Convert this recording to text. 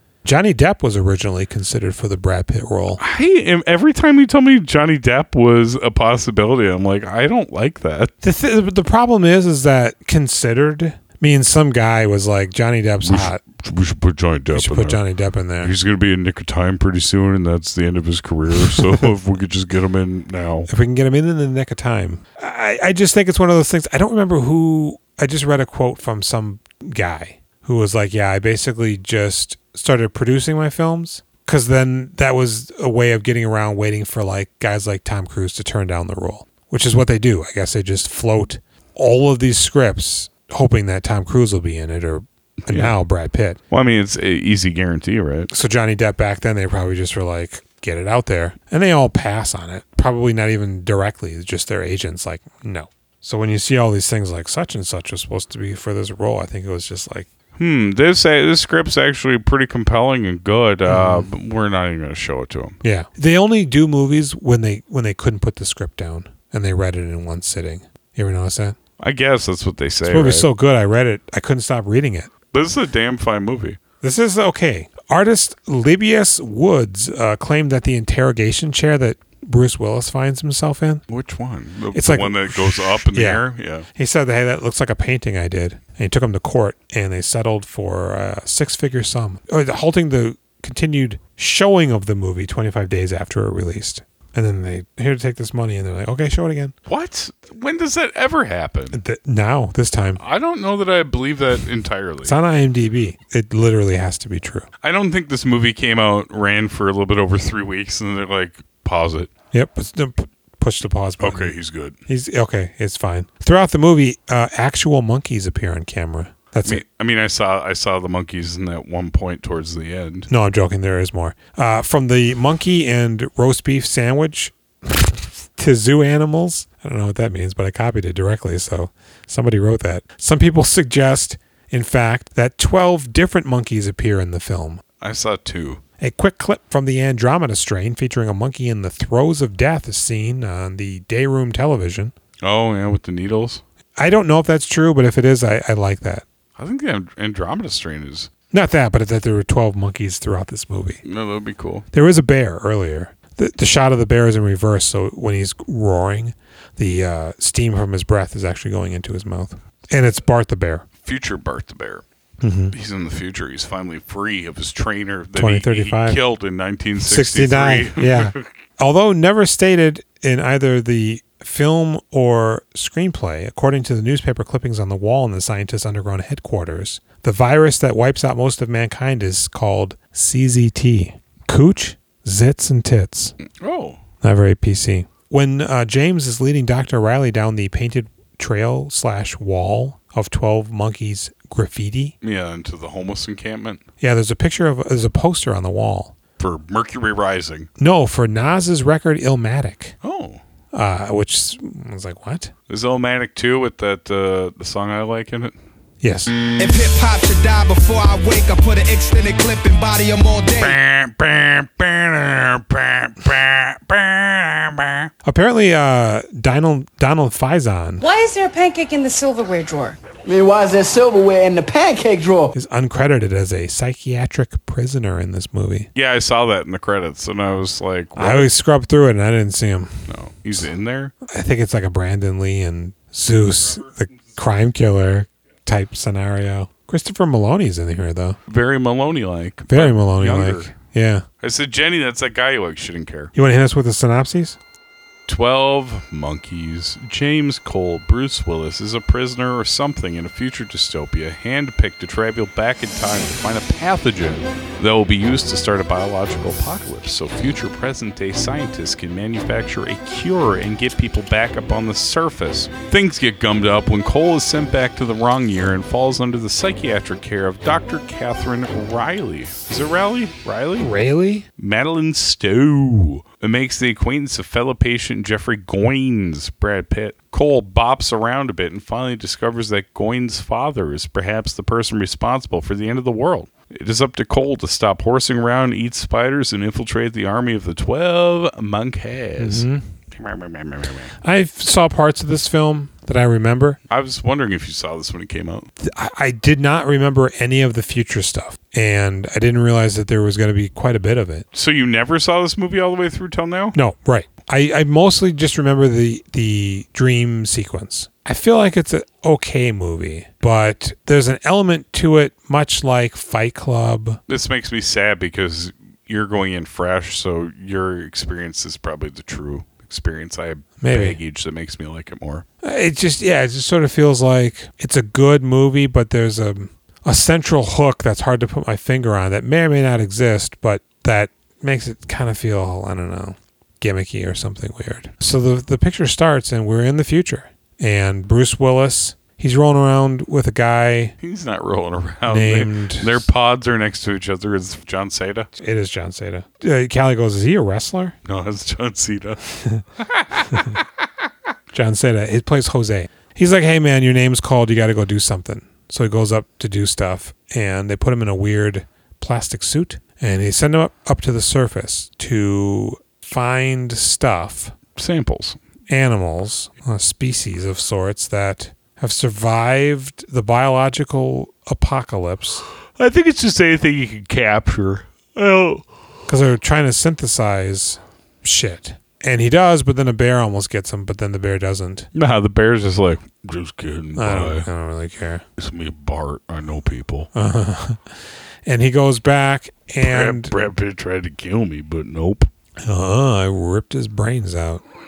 Johnny Depp was originally considered for the Brad Pitt role. I am every time you tell me Johnny Depp was a possibility, I'm like, I don't like that. The, th- the problem is, is that considered means some guy was like, Johnny Depp's hot. We should put Johnny Depp We should put Johnny Depp in there. He's going to be in nick of time pretty soon, and that's the end of his career. So if we could just get him in now, if we can get him in in the nick of time. I, I just think it's one of those things. I don't remember who. I just read a quote from some guy who was like, "Yeah, I basically just started producing my films because then that was a way of getting around waiting for like guys like Tom Cruise to turn down the role, which is what they do. I guess they just float all of these scripts, hoping that Tom Cruise will be in it or." And Yeah. now Brad Pitt. well, I mean, it's a easy guarantee, right? So Johnny Depp back then, they probably just were like, get it out there. And they all pass on it. Probably not even directly, it's just their agents, like, no. So when you see all these things like such and such was supposed to be for this role, I think it was just like, Hmm. This uh, this script's actually pretty compelling and good. Uh, but We're not even going to show it to him. yeah. They only do movies when they when they couldn't put the script down and they read it in one sitting. You ever notice that? I guess that's what they say. This movie's right? so good, I read it. I couldn't stop reading it. this is a damn fine movie. This is okay. Artist Libius Woods uh, claimed that the interrogation chair that Bruce Willis finds himself in Which one? The, It's the like- one that goes up in the Yeah. air. Yeah. He said, "Hey, that looks like a painting I did." And he took him to court, and they settled for a six-figure sum, or the- halting the continued showing of the movie 25 days after it released. And then they here to take this money, and they're like, "Okay, show it again." What? When does that ever happen? Th- now, this time, I don't know that I believe that entirely. it's on IMDb. It literally has to be true. I don't think this movie came out, ran for a little bit over three weeks, and they're like, pause it. Yep, push the, push the pause button. Okay, he's good. he's okay. It's fine. Throughout the movie, uh, actual monkeys appear on camera. That's I mean, it. I mean, I saw I saw the monkeys in that one point towards the end. No, I'm joking. There is more. Uh, from the monkey and roast beef sandwich to zoo animals. I don't know what that means, but I copied it directly. So somebody wrote that. Some people suggest, in fact, that 12 different monkeys appear in the film. I saw two. A quick clip from the Andromeda strain featuring a monkey in the throes of death is seen on the dayroom television. Oh yeah, with the needles. I don't know if that's true, but if it is, I, I like that. I think the And- Andromeda strain is. Not that, but that there were 12 monkeys throughout this movie. No, that'd be cool. There is a bear earlier. The, the shot of the bear is in reverse, so when he's roaring, the uh, steam from his breath is actually going into his mouth. And it's Bart the bear. Future Bart the Bear. Mm-hmm. He's in the future. He's finally free of his trainer that he- he, 2035. killed in 1963. 69. Yeah. Although never stated in either the film or screenplay, according to the newspaper clippings on the wall in the scientist's underground headquarters, the virus that wipes out most of mankind is called CZT. Cooch, zits, and tits. Oh, Not very PC. When uh, James is leading Dr. Riley down the painted trail slash wall of 12 monkeys graffiti, yeah, into the homeless encampment yeah, there's a picture of, there's a poster on the wall. for Mercury Rising. No, for Nas's record Illmatic, Oh, uh, which I was like, what? is Illmatic too with that uh, the song I like in it? Yes. If hip hop should die before I wake, I put an extended clip and body him all day. Apparently, uh, Donald, Donald Faison Why is there a pancake in the silverware drawer? I mean, why is there silverware in the pancake drawer? is uncredited as a psychiatric prisoner in this movie. Yeah, I saw that in the credits, and I was like, I always scrubbed through it and I didn't see him. No, he's in there. I think it's like a Brandon Lee and Zeus, the crime killer type scenario. Christopher Maloney's in here though. Very Maloney like. Very Maloney younger. like. Yeah. I said, Jenny, that's that guy who like shouldn't care. You want to hit us with the synopses? 12 Monkeys. James Cole, Bruce Willis, is a prisoner or something in a future dystopia, handpicked to travel back in time to find a pathogen that will be used to start a biological apocalypse so future present day scientists can manufacture a cure and get people back up on the surface. Things get gummed up when Cole is sent back to the wrong year and falls under the psychiatric care of Dr. Catherine Riley. Is it Riley? Riley? Really? Madeline Stowe. It makes the acquaintance of fellow patient Jeffrey Goines, Brad Pitt. Cole bops around a bit and finally discovers that Goines' father is perhaps the person responsible for the end of the world. It is up to Cole to stop horsing around, eat spiders, and infiltrate the army of the 12 monkeys. I saw parts of this film that I remember. I was wondering if you saw this when it came out. I, I did not remember any of the future stuff, and I didn't realize that there was going to be quite a bit of it. So you never saw this movie all the way through till now? No, right. I, I mostly just remember the the dream sequence. I feel like it's an okay movie, but there's an element to it much like Fight Club. This makes me sad because you're going in fresh, so your experience is probably the true experience. I have Maybe. baggage that makes me like it more. It just yeah, it just sort of feels like it's a good movie, but there's a a central hook that's hard to put my finger on that may or may not exist, but that makes it kind of feel I don't know gimmicky or something weird. So the the picture starts and we're in the future, and Bruce Willis he's rolling around with a guy. He's not rolling around. Named- They- their pods are next to each other. Is John Seda? It is John Seda. Uh, Callie goes, is he a wrestler? No, that's John Seda. John Seda. He plays Jose. He's like, hey man, your name's called. You got to go do something. So he goes up to do stuff, and they put him in a weird plastic suit, and they send him up, up to the surface to find stuff, Samples. animals, a species of sorts that have survived the biological apocalypse I think it's just anything you can capture. Oh. because they're trying to synthesize shit. And he does, but then a bear almost gets him, but then the bear doesn't. Nah, the bear's just like, just kidding. I don't, I Bye. don't really care. It's me, Bart. I know people. and he goes back and Brad, Brad Pitt tried to kill me, but nope. uh, I ripped his brains out.